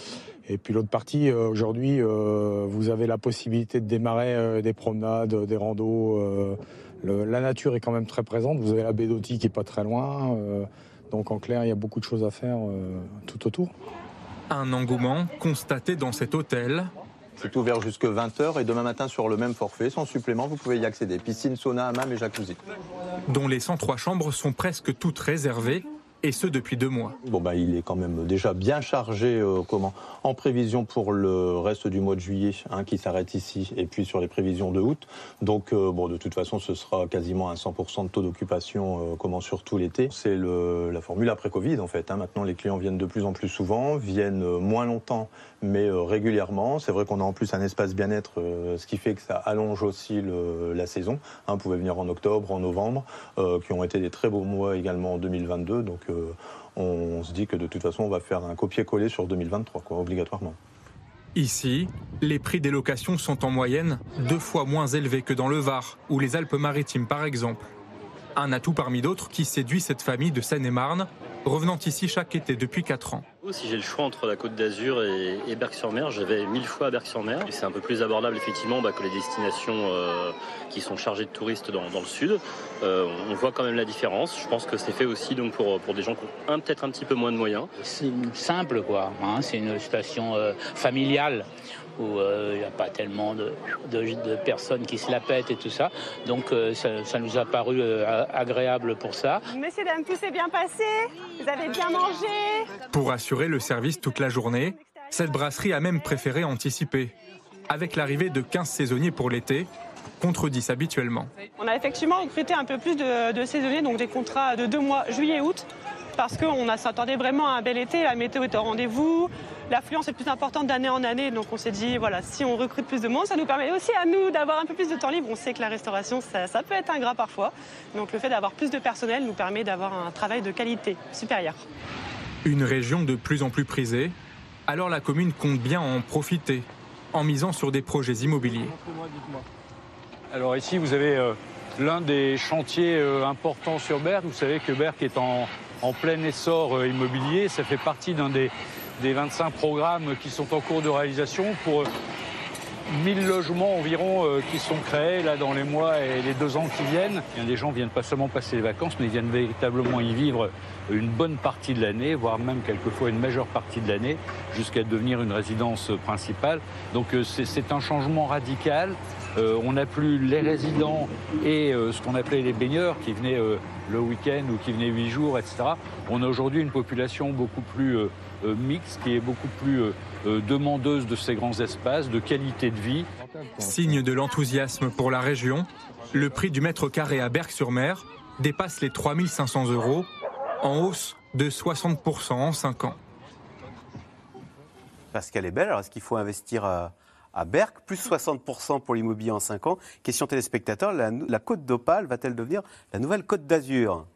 Et puis l'autre partie, euh, aujourd'hui, euh, vous avez la possibilité de démarrer euh, des promenades, des randos. la nature est quand même très présente. Vous avez la baie d'Oti qui est pas très loin. donc en clair, il y a beaucoup de choses à faire tout autour. Un engouement constaté dans cet hôtel. C'est ouvert jusque 20h et demain matin sur le même forfait, sans supplément, vous pouvez y accéder. Piscine, sauna, hammam et jacuzzi. dont les 103 chambres sont presque toutes réservées, et ce depuis deux mois. Bon bah il est quand même déjà bien chargé euh, comment en prévision pour le reste du mois de juillet hein, qui s'arrête ici et puis sur les prévisions de août. Donc euh, bon de toute façon ce sera quasiment un 100% de taux d'occupation euh, comment sur tout l'été. C'est la formule après Covid en fait. hein. Maintenant les clients viennent de plus en plus souvent, viennent moins longtemps mais régulièrement. C'est vrai qu'on a en plus un espace bien-être, ce qui fait que ça allonge aussi la saison. Hein, vous pouvez venir en octobre, en novembre, qui ont été des très beaux mois également en 2022. Donc on se dit que de toute façon, on va faire un copier-coller sur 2023, quoi, obligatoirement. Ici, les prix des locations sont en moyenne deux fois moins élevés que dans le Var ou les Alpes-Maritimes par exemple. Un atout parmi d'autres qui séduit cette famille de Seine-et-Marne, revenant ici chaque été depuis 4 ans. Si j'ai le choix entre la Côte d'Azur et, et Berck-sur-Mer, je vais mille fois à Berck-sur-Mer. C'est un peu plus abordable effectivement bah, que les destinations euh, qui sont chargées de touristes dans, le sud. Euh, on voit quand même la différence. Je pense que c'est fait aussi donc pour, pour des gens qui ont peut-être un petit peu moins de moyens. C'est simple, quoi. hein. C'est une station euh, familiale où euh, il n'y a pas tellement de, de- de personnes qui se la pètent et tout ça. Donc euh, ça, ça nous a paru euh, agréable pour ça. Messieurs, dames, tout s'est bien passé? Vous avez bien mangé? Pour assurer le service toute la journée, cette brasserie a même préféré anticiper. Avec l'arrivée de 15 saisonniers pour l'été, contre 10 habituellement. On a effectivement recruté un peu plus de, de saisonniers, donc des contrats de deux mois, juillet-août, parce qu'on s'attendait vraiment à un bel été, la météo est au rendez-vous, l'affluence est plus importante d'année en année, donc on s'est dit, voilà, si on recrute plus de monde, ça nous permet aussi à nous d'avoir un peu plus de temps libre. On sait que la restauration, ça, ça peut être ingrat parfois, donc le fait d'avoir plus de personnel nous permet d'avoir un travail de qualité supérieure. Une région de plus en plus prisée, alors la commune compte bien en profiter, en misant sur des projets immobiliers. Alors ici, vous avez euh, l'un des chantiers euh, importants sur Berck. Vous savez que Berck est en, en plein essor euh, immobilier. Ça fait partie d'un des, des 25 programmes qui sont en cours de réalisation pour euh, 1000 logements environ euh, qui sont créés là dans les mois et les deux ans qui viennent. Les gens viennent pas seulement passer les vacances, mais ils viennent véritablement y vivre une bonne partie de l'année, voire même quelquefois une majeure partie de l'année, jusqu'à devenir une résidence principale. Donc euh, c'est un changement radical. Euh, on n'a plus les résidents et euh, ce qu'on appelait les baigneurs qui venaient euh, le week-end ou qui venaient huit jours, etc. On a aujourd'hui une population beaucoup plus euh, euh, mixte, qui est beaucoup plus euh, euh, demandeuse de ces grands espaces, de qualité de vie. Signe de l'enthousiasme pour la région, le prix du mètre carré à Berck-sur-Mer dépasse les 3500 euros, en hausse de 60% en 5 ans. Parce qu'elle est belle, alors est-ce qu'il faut investir à, à Berck Plus 60% pour l'immobilier en 5 ans. Question téléspectateur, la, la côte d'Opale va-t-elle devenir la nouvelle côte d'Azur?